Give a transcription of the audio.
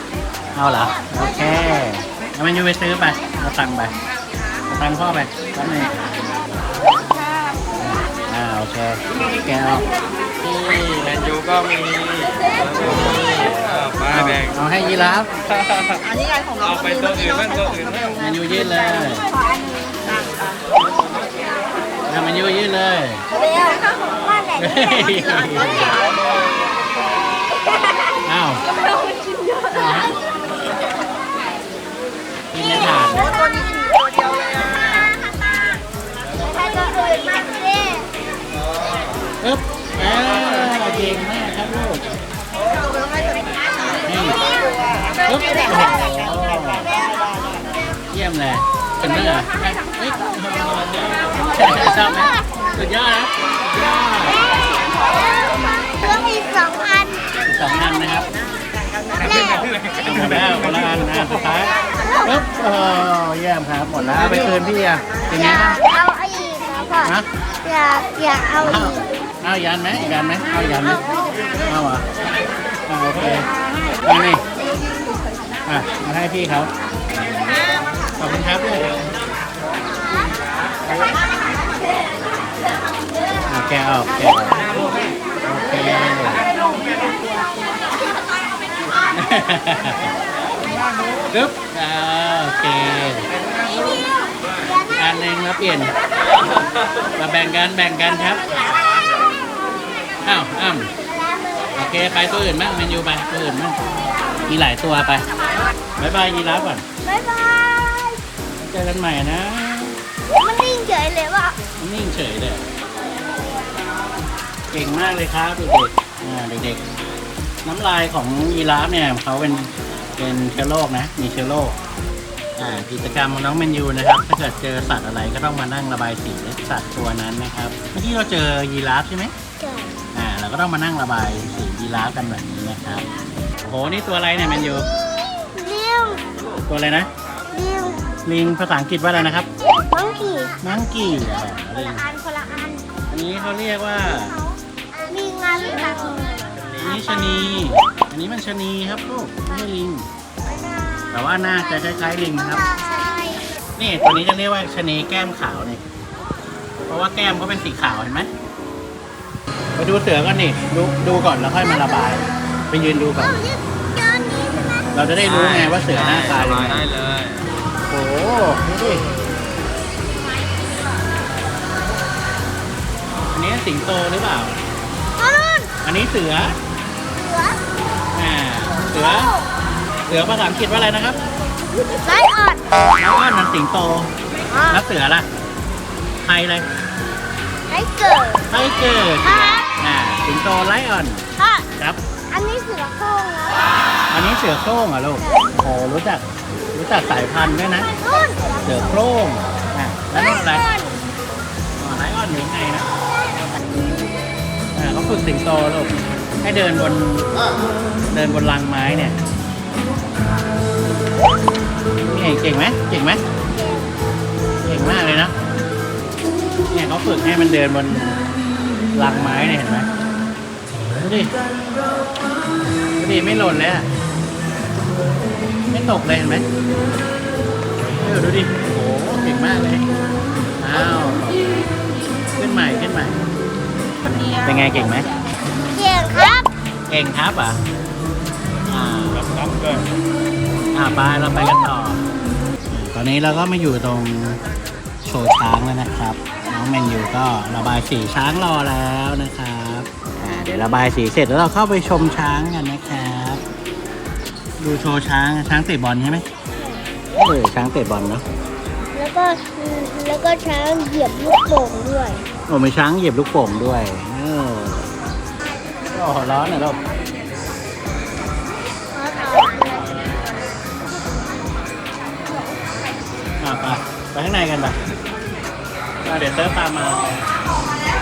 เอาเหรอโอเคเอามันยูไปซื้อไปเอาตังค์ไปเอาตังค์พ่อไปแป๊บนึง อ่าโอเคแกเอานี่แมนยูก็มีมาแบ่งเอาให้ยีราฟอันนี้อะไรของเอาไปตัวอื่นบ้างตัวอื่นบ้างมันยูยืดเลยเอามันยูยืดเลยเร็วว่านเฮ้ย ปึ๊บโอ้โหเยี่ยมเลยเป็นไหมอะเฮ้ยชอบไหมสุดยอดนะสุดยอดเครื่องมีสองอันอีกสองอันนะครับแรกหมดแล้วคนละอันนะสุดท้ายปึ๊บโอ้เยี่ยมครับหมดแล้วเอาไปคืนพี่อะเป็นอไงยาบ้างกเอาอีกนะพ่อฮะอยากอยากเอาเอาอีกเอายันไหมอีกยันไหมเอายันไหมเอาเหรอเอาโอเคเอานี่ อะมาให้พี่เขาขอบคุณครับด้วยอะแกะออกแกะออกโอเคปึ๊บอ่าโอเคอันหนึ่งแล้วเปลี่ยน มาแบ่งกันแบ่งกันครับ อ้าวอ้ำโอเค ไปตัวอื่นบ้างแมนยูไปตัวอื่นบ้างมีหลายตัวไป บายบายยีราฟก่อนบ๊ายบายเจอกันใหม่นะ มันนิ่งเฉยเลยว่ะนิ่งเฉยเลยเก่งมากเลยครับเด็กๆอ่าเด็กๆ น้ำลายของยีราฟเนี่ยเขาเป็นเป็นเชื้อโรคนะ มีเชื้อโรคอ่ากิจกรรมของน้องแมนยูนะครับ ถ้าเกิดเจอสัตว์อะไรก็ต้องมานั่งระบายสีสัตว์ตัวนั้นนะครับเมื่อกี้เราเจอยีราฟใช่ไหมเกิดอ่าเราก็ต้องมานั่งระบายสียีราฟกันแบบนี้นะครับโอ้โหนี่ตัวอะไรเนี่ยแมนยูเลี้ยว ตัวอะไรนะเลี้ยวลิงภาษาอังกฤษว่าอะไรนะครับ มังคีมังกี้อะคนลิงละอันคนละอันอันนี้เขาเรียกว่ามีงานตัดอันนี้ชะนี อันนี้มันชะนีครับลูกไม่ใช่ลิง แต่ว่าหน้าจะคล้ายๆลิงนะครับใช่นี่ตัวนี้จะเรียกว่าชะนีแก้มขาวนี่เพราะว่าแก้มเขาเป็นสีขาวเห็นไหมไปดูเสือก่อนนี่ดูดูก่อนแล้วค่อยมาระบาย ไปยืนดูก่อนเอ้านี่เจอนี่ใช่ไหม เราจะได้รู้ไงว่าเสือหน้าตายังไงได้เลยโอ้โหดูดินี้สิงโตหรือเปล่านู่นอันนี้เสือเสืออ่าเสือ เสือภาษาอังกฤษว่าอะไรนะครับไลออนแล้วก็นั่นสิงโต อ๋อแล้วเสือล่ะไทยอะไรไลเกิดไทเกอร์ค่ะอ่าสิงโตไลออนค่ะครับอันนี้เสือโคร่งนะอันนี้เสือโคร่งเหรอลูกโอ้รู้จักรู้จักสายพันธุ์ด้วยนะนู่นเสือโคร่งอ่าแล้วนี่อะไรไลออนอ๋อไลออนหรือไงนะอ่าเขาฝึกสิงโตลูกให้เดินบนเดินบนรังไม้เนี่ยนี่เก่งไหมเก่งไหมเก่งมากเลยนะเนี่ยเขาฝึกให้มันเดินบนรังไม้เนี่ยเห็นไหมดูดิ ดูดิไม่หล่นเลยอะไม่ตกเลยเห็นไหมเออดูดิ โอ้โหเก่งมากเลย อ้าว ขึ้นใหม่ขึ้นใหม่ เป็นไงเก่งไหม เก่งครับ เก่งครับอะอ่าครับด้วยอ่าไปเราไปกันต่อ ตอนนี้เราก็มาอยู่ตรงโชว์ช้างแล้วนะครับ น้องแมนยูก็ระบายสีช้างรอแล้วนะครับอ่าเดี๋ยวระบายสีเสร็จแล้วเราเข้าไปชมช้างกันนะครับ ดูโชว์ช้างช้างเตะบอลใช่ไหมเออช้างเตะบอลเนาะแล้วก็แล้วก็ช้างเหยียบลูกโป่งด้วยโอ้มีช้างเหยียบลูกโป่งด้วยเออโอ้ร้อนนะลูกอะไปไปข้างในกันไปอะเดี๋ยวเซิร์ฟตามมา